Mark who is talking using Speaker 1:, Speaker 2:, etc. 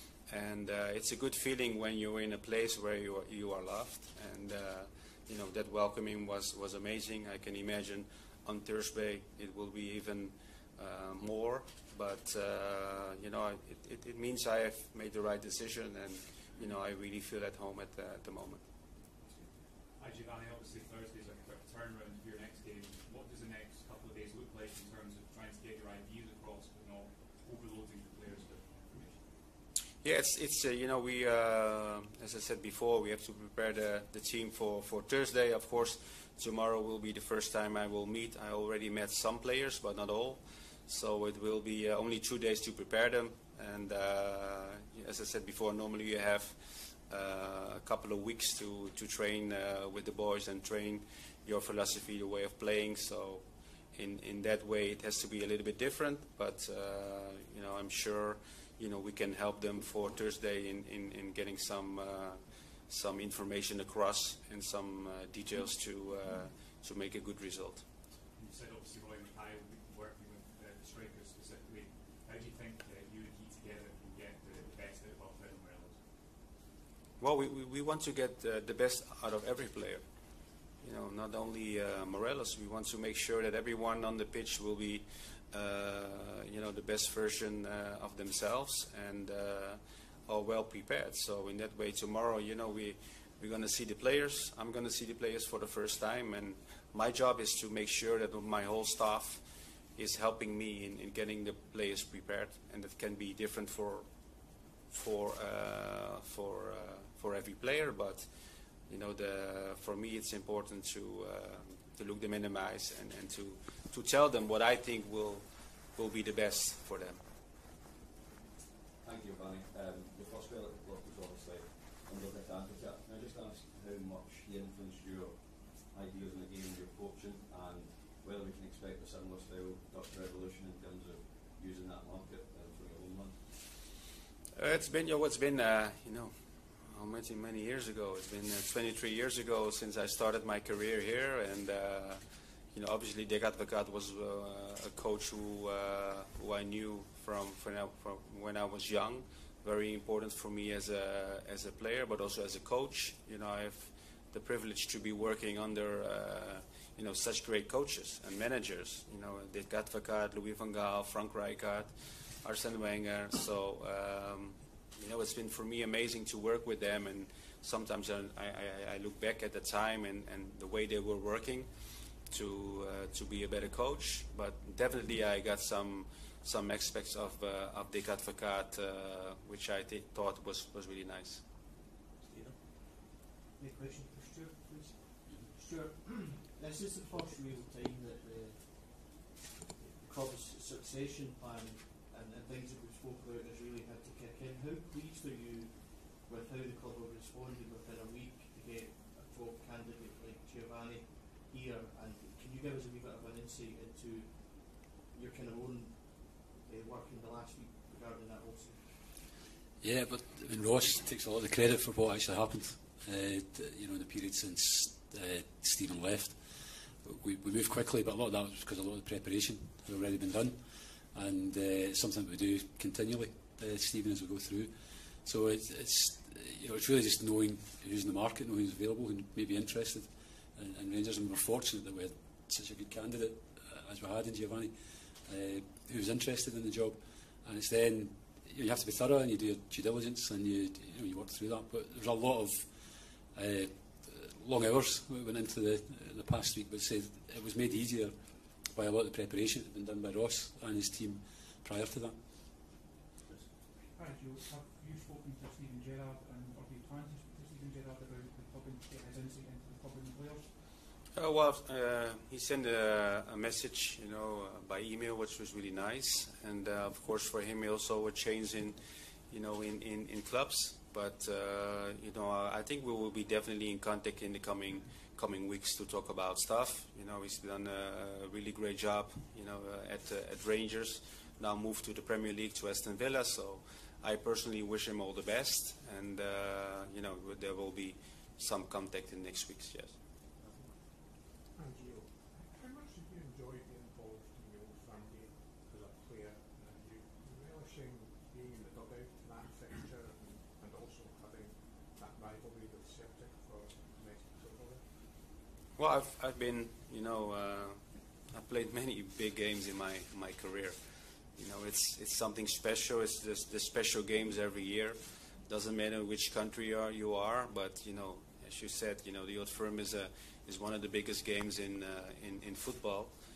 Speaker 1: And uh, it's a good feeling when you're in a place where you are, you are loved. And uh, you know that welcoming was was amazing. I can imagine on Thursday it will be even uh, more. But uh, you know, it, it, it means I have made the right decision, and you know, I really feel at home at the, at the moment.
Speaker 2: Hi Giovanni, obviously Thursday's a quick turnaround for your next game. What does the next couple of days look like in terms of trying to get your ideas across but not overloading the players with information?
Speaker 1: Yeah, it's, it's uh, you know, we, uh, as I said before, we have to prepare the, the team for, for Thursday. Of course, tomorrow will be the first time I will meet. I already met some players, but not all. So it will be uh, only two days to prepare them. And uh, as I said before, normally you have uh, a couple of weeks to, to train uh, with the boys and train your philosophy, your way of playing. So in, in that way, it has to be a little bit different. But you know, I'm sure you know we can help them for Thursday in, in, in getting some uh, some information across and some uh, details to uh, to make a good result.
Speaker 2: You said obviously Roy Makaay will be working with uh, the strikers specifically. How do you think uh, you and he together can get the, best out of Morelos?
Speaker 1: Well, we, we, we want to get uh, the best out of every player. You know, not only uh, Morelos, we want to make sure that everyone on the pitch will be, you know, the best version uh, of themselves and uh, are well prepared. So in that way, tomorrow, you know, we we're going to see the players. I'm going to see the players for the first time, and my job is to make sure that my whole staff is helping me in, in getting the players prepared, and that can be different for for uh, for uh, for every player. But you know, the for me, it's important to uh, to look them in the eyes and, and to to tell them what I think will will be the best for them.
Speaker 3: Thank you, Giovanni. Um, the first spell at the club was obviously under the Advocaat. Can I just ask how much he influenced your ideas in the game and your coaching and whether we can expect a similar style Dutch revolution in terms of using that market um, for your homeland?
Speaker 1: Uh, it's been, you know, it's been, uh, you know, how many, many years ago? It's been uh, 23 years ago since I started my career here, and uh, you know, obviously Dick Advocaat was uh, a coach who uh, who I knew from from, I, from when I was young. Very important for me as a as a player, but also as a coach. You know, I have the privilege to be working under. Uh, you know, such great coaches and managers. You know, Dick Advocaat, Louis van Gaal, Frank Rijkaard, Arsene Wenger. So, um, you know, it's been for me amazing to work with them. And sometimes I, I, I look back at the time and, and the way they were working to uh, to be a better coach. But definitely, I got some some aspects of uh, of Dick Advocaat, uh, which I th- thought was was really nice.
Speaker 4: Any question for Stuart, please? Stuart, this is the first real time that the, club's succession plan and, and things that we've spoke about has really had to kick in. How pleased are you with how the club have responded within a week to get a top candidate like Giovanni here? Give us a wee bit of an insight into your kind of own uh, work in the last week regarding that also?
Speaker 5: Yeah, but I mean, Ross takes a lot of the credit for what actually happened. Uh, you know, in the period since uh, Stephen left, we, we moved quickly, but a lot of that was because a lot of the preparation had already been done, and uh, something we do continually, uh, Stephen, as we go through. So it's, it's you know it's really just knowing who's in the market, knowing who's available, who may be interested, and, and Rangers. And we're fortunate that we had such a good candidate uh, as we had in Giovanni, uh, was interested in the job. And it's then you, have to be thorough and you do your due diligence and you you, know, you work through that. But there's a lot of uh, long hours that went into the, the past week, but said it was made easier by a lot of preparation that had been done by Ross and his team prior to that.
Speaker 2: Hi, Gio. Have you spoken to Stephen Gerrard and or do you plan to speak to Stephen Gerrard about the club and get his insight into the club and the players?
Speaker 1: Uh, well, uh, he sent a, a message, you know, uh, by email, which was really nice, and uh, of course for him also a change in, you know, in, in, in clubs. But uh, you know, I think we will be definitely in contact in the coming coming weeks to talk about stuff. You know, he's done a really great job, you know, uh, at at Rangers. Now moved to the Premier League to Aston Villa, so I personally wish him all the best, and you know, there will be some contact in next weeks. Yes.
Speaker 6: And Gio, how much did you enjoy being involved in the old firm game as a player? And you relishing being in the dugout, that fixture, and, and also having that rivalry with Celtic for domestic football?
Speaker 1: Well, I've, I've been, you know, uh, I've played many big games in my, my career. You know, it's, it's something special. It's just the special games every year. Doesn't matter which country you are, you are, but, you know, as you said, you know, the Old Firm is, a, is one of the biggest games in, uh, in, in football,